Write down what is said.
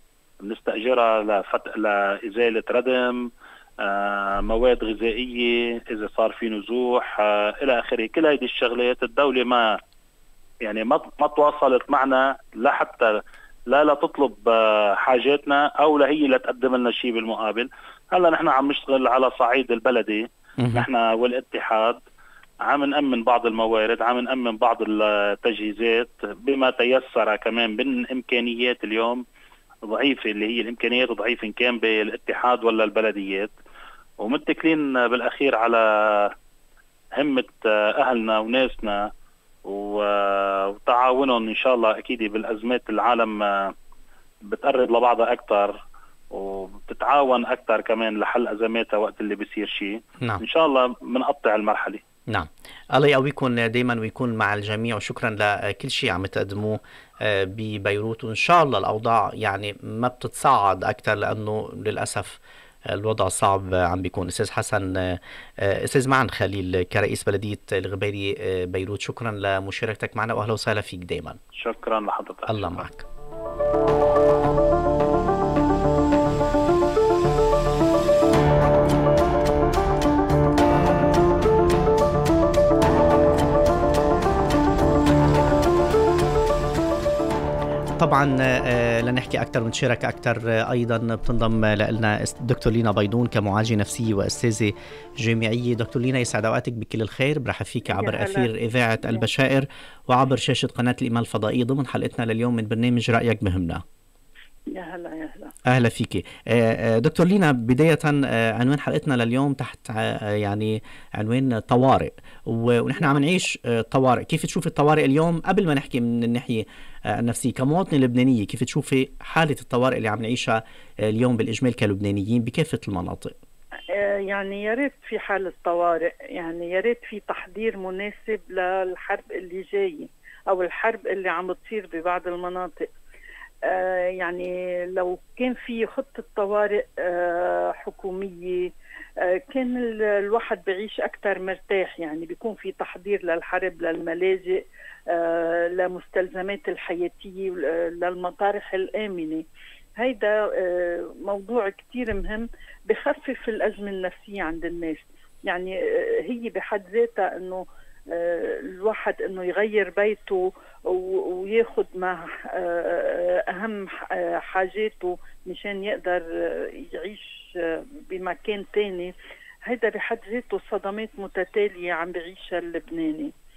بنستأجرها لفت... لإزالة ردم آه مواد غذائية إذا صار في نزوح آه إلى آخره. كل هذه الشغلات الدولة ما يعني ما ما تواصلت معنا لحتى لا لا تطلب آه، حاجاتنا أو لا هي لا تقدم لنا شيء بالمقابل. هلأ نحن عم نشتغل على صعيد البلدي. نحن والاتحاد عم نأمن بعض الموارد عم نأمن بعض التجهيزات بما تيسر كمان من إمكانيات اليوم ضعيفة اللي هي الإمكانيات ضعيفة إن كان بالاتحاد ولا البلديات. ومتكلين بالأخير على همة أهلنا وناسنا وتعاونهم إن شاء الله أكيد بالأزمات العالم بتقرب لبعضها أكثر وبتتعاون أكثر كمان لحل أزماتها وقت اللي بيصير شيء. نعم. إن شاء الله بنقطع المرحلة. نعم. الله يقويكم دائما ويكون مع الجميع وشكرا لكل شيء عم تقدموه آه، ببيروت. وإن شاء الله الأوضاع يعني ما بتتصاعد أكثر لأنه للأسف الوضع صعب عم بيكون. أستاذ حسن آه، أستاذ معن خليل كرئيس بلدية الغبيري آه، بيروت. شكرا لمشاركتك معنا واهلا وسهلا فيك دائما شكرا لحضرتك. الله معك. طبعا آه، لنحكي أكثر ونتشارك أكثر آه، أيضا بتنضم لنا دكتور لينا بيضون كمعالجة نفسية وأستاذة جامعية. دكتور لينا يسعد أوقاتك بكل الخير. برحب فيك عبر أثير إذاعة البشائر وعبر شاشة قناة الإيمان الفضائية ضمن حلقتنا لليوم من برنامج رأيك بهمنا يا هلا يا هلا. أهلا فيك. آه، آه، دكتور لينا بداية آه، عنوان حلقتنا لليوم تحت يعني عنوان طوارئ. ونحن عم نعيش طوارئ. كيف تشوفي الطوارئ اليوم؟ قبل ما نحكي من الناحية النفسية كمواطنة لبنانية كيف تشوفي حالة الطوارئ اللي عم نعيشها اليوم بالإجمال كلبنانيين بكافة المناطق؟ يعني يا ريت في حالة طوارئ. يعني يا ريت في تحضير مناسب للحرب اللي جاية أو الحرب اللي عم تصير ببعض المناطق. آه، يعني لو كان في خطة طوارئ آه، حكومية آه، كان الواحد بعيش أكثر مرتاح يعني بيكون في تحضير للحرب للملاجئ لمستلزمات الحياتية للمطارح الآمنة. هيدا موضوع كتير مهم بخفف الأزمة النفسية عند الناس. يعني هي بحد ذاتها أنه الواحد أنه يغير بيته وياخذ مع آه، أهم آه، حاجاته مشان يقدر آه، يعيش بمكان تاني هيدا بحد ذاته صدمات متتالية عم بعيشها اللبناني